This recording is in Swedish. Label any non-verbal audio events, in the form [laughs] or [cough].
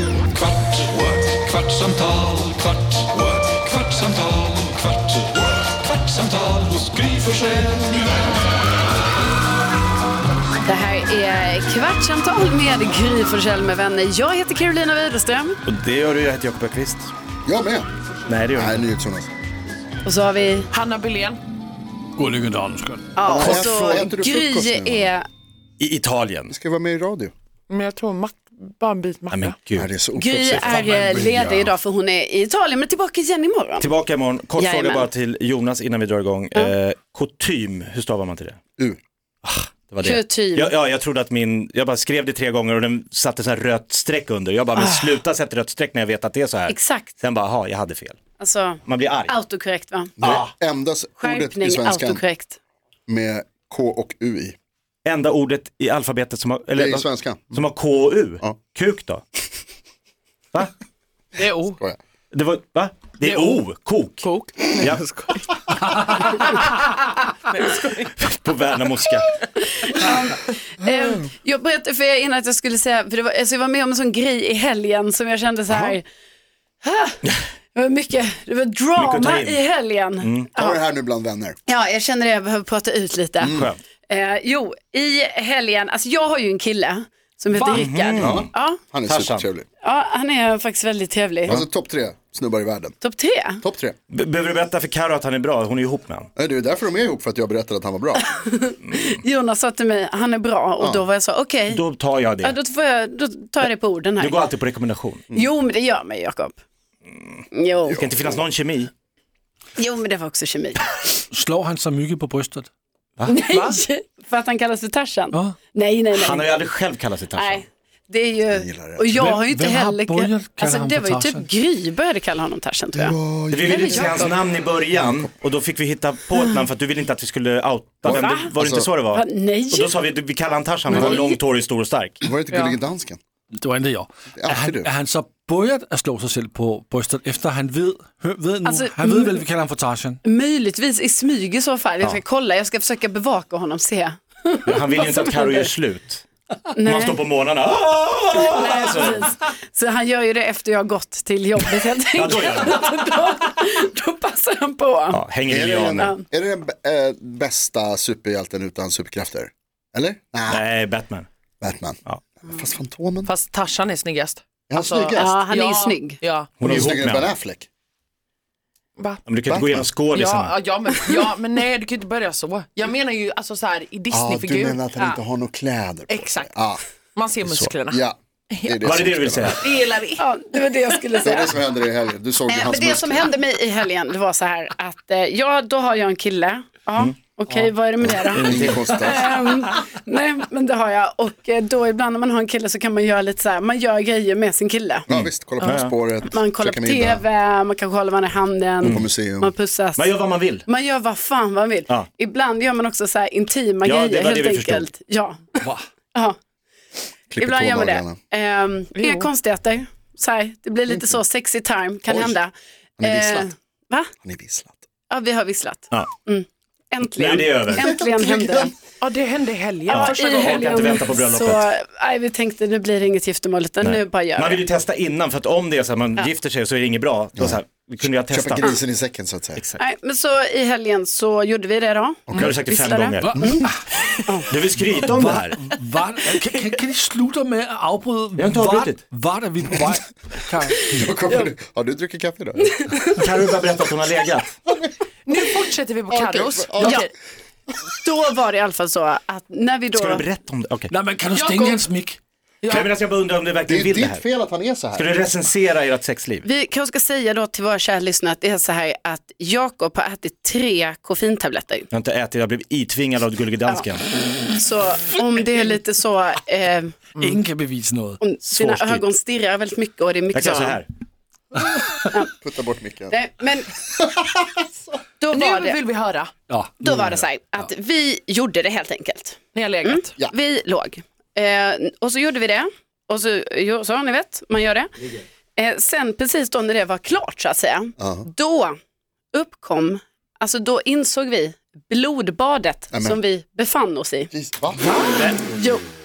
Kvart, what? kvartsamtal, kvart, what? kvartsamtal, kvart, what? kvartsamtal hos Gry Forssell med vänner. Det här är Kvartsamtal med Gry Forssell med vänner. Jag heter Carolina Widerström. Och det gör du, jag heter Jakob Öqvist. Jag med. Nej, det gör jag Nej, inte. NyhetsJonas. Och så har vi... Hanna Billén. Gullige dansken. Ja, och jag frågar så inte du Gry frukost nu, va? är... I Italien. Ska jag vara med i radio? Men jag tror mack, bara en bit macka. Nej men Nej, det gud. är så Gry ofruktsamt. är eh, ledig idag för hon är i Italien men tillbaka igen imorgon. Tillbaka imorgon. Kort Jajamän. fråga bara till Jonas innan vi drar igång. Eh, kutym, hur stavar man till det? U. det, var det. Kutym. Ja, ja, jag trodde att min, jag bara skrev det tre gånger och den satte så här rött streck under. Jag bara, men sluta sätta rött streck när jag vet att det är så här. Exakt. Sen bara, aha, jag hade fel. Alltså, Man blir arg. autokorrekt va? Det är enda s- ordet Ah. Skärpning, i svenskan autokorrekt. med K och U i. Enda ordet i alfabetet som har, eller, Det är svenskan. som har K och U. Ja. Kuk [laughs] då? Va? Det är O. Var jag. Det var, va? Det är O, kok. Kok. Nej, Ja. jag skojar. På värnamoska. Eh, Jag berättade för er innan att jag skulle säga, för det var, alltså jag var med om en sån grej i helgen som jag kände så här, "Ah, det var mycket, det var Mycket drama att ta in. i helgen. Ah. Ta det här nu bland vänner. Ja, jag känner det, jag behöver prata ut lite. Skönt. Eh, jo, i helgen, alltså jag har ju en kille som heter Rickard. Ja. Ja, Han är Tarzan. supertrevlig. han är faktiskt väldigt trevlig. Alltså topp tre snubbar i världen. Topp tre. Topp tre. Be- Behöver du berätta för Karo att han är bra? Hon är ihop med honom. Nej, Det är därför de är ihop, för att jag berättade att [laughs] han var bra. Jonas sa till mig, han är bra och då var jag så, okej, Då tar jag ja, det. då, får jag, då tar jag det på orden här. Du går alltid på rekommendation. Det Jo, men det gör mig Jakob. Jo. ska inte finnas någon kemi. jo, men det var också kemi. Slår han så mycket på bröstet? Nej, [laughs] för att han kallas för Tarzan. Ja. Nej, nej, nej. Han har ju aldrig själv kallat sig Tarzan. Nej, det är ju... Och jag har ju inte vem har heller... börjat kalla alltså, honom det för var ju typ Tarzan? Gry började kalla honom Tarzan tror jag. Vi ville men inte säga hans Jakob. namn i början och då fick vi hitta på ett namn för att du ville inte att vi skulle outa vem det var. det inte Alltså- så det Va, var? nej. Och då sa vi att vi kallar han Tarzan, han var lång, torrig, stor och stark. Var det inte Gullige Dansken? Det var inte jag. Det är Är alltid han, du. er han så börjat att slå sig själv på bröstet efter han vet, hör, vet nu, Alltså, han vet mm. väl vi kallar honom för Tarzan? Möjligtvis i smyg i så fall. Jag ska kolla, jag ska försöka bevaka honom, se. Han vill ju inte att Karo gör slut. Han står Nej. på "Ah, morgnarna. "Aah!" Nej, precis. Så han gör ju det efter jag har gått till jobbet helt Ja, då enkelt. gör han. då, [laughs] då passar han på. Ja, hänger i Är det den, lianer. är det den b- eh, bästa superhjälten utan superkrafter? Eller? Nej, Nej, Batman. Batman. Ja. Fast Fantomen. Fast Tarzan är snyggast. Är han Alltså, Ja, snyggast? han är ju snygg. Ja. Hon är ihop Snyggare med än Ben honom. Affleck. Va? Men du kan inte gå igenom skådisarna. Ja, ja, men, ja, men nej du kan ju inte börja så. Jag menar ju alltså så här i Ah, du Disney-figur. menar att han inte har några kläder på sig? Exakt. Ah, Man ser musklerna. [laughs] ja. Det är Var det som det du ville spelar. säga? Det gillar vi. Ja, det var det jag skulle Det säga. var det som hände i helgen. Du såg ju Eh, hans men det som muskler. hände mig i helgen det var så här att eh, ja, då har jag en kille. Ja, Mm. Okej, vad är det med [laughs] det då? [laughs] Inget konstigt alls. Ehm, nej, men det har jag. Och eh, då ibland när man har en kille så kan man göra lite så här, man gör grejer med sin kille. Ja visst, kolla på På spåret, Man kollar käka på middag, tv, man kanske håller varandra i handen, Mm. på museum. man pussas. Man gör vad man vill. Man gör vad fan man vill. Ja. Ibland gör man också så här intima Ja, det grejer var det helt vi förstod. enkelt. Ja. ja, klipper ibland gör man tånaglarna. det. Ehm, inga konstigheter, så här, det blir lite så sexy time, kan Oj. hända. Han är Eh, visslat. va? Han är visslat. Ja, vi har visslat. Ja. Mm. Äntligen. Nu är det över. [laughs] Äntligen hände det. Ja, det hände i helgen. Ja, Första i gången. helgen. Jag kan inte vänta på bröllopet. Så, nej, vi tänkte nu blir det inget giftermål utan nu bara gör Man vill vi. ju testa innan för att om det är så att man gifter sig så är det inget bra. Då så här, vi kunde jag testa. Köpa grisen i säcken så att säga. Nej, men så i helgen så gjorde vi det då. Nu har du sagt det fem Visslade. gånger. Mm. Du vill skryta om det här. Var, kan, kan, kan ni sluta med att avbryta? har inte avbrutit. Var, var är vi på väg? Karo? Då kommer du, har du druckit kaffe [laughs] idag? Carro bara berätta att hon har legat. Nu fortsätter vi på Carros. ja. Okej. Då var det i alla fall så att när vi då... Ska du berätta om det? Okej. Nej men kan du stänga hans mick? Nej men alltså jag bara undrar om du Det verkligen är ju vill det ditt här. fel att han är så Ska här. du recensera ert sexliv? Vi kanske ska säga då till våra kära lyssnare att det är så här att Jakob har ätit tre koffeintabletter. Jag har inte ätit, jag blev itvingad av Gullige Dansken. Så om det är lite så, eh, Ingen kan bevisa något. om dina Svårstyrt. ögon stirrar väldigt mycket och det är Jag mycket kan göra så här. Putta bort micken. Nej, men [laughs] då var Nu det, vill vi höra. Ja, då var det så här att vi gjorde det helt enkelt. Ni har legat. Mm. Ja. Vi låg. Eh, och så gjorde vi det. Och så, jo, så ni vet, man gör det. Eh, sen precis då när det var klart så att säga, då uppkom, alltså då insåg vi blodbadet som vi befann oss i. Precis, Va? Jo.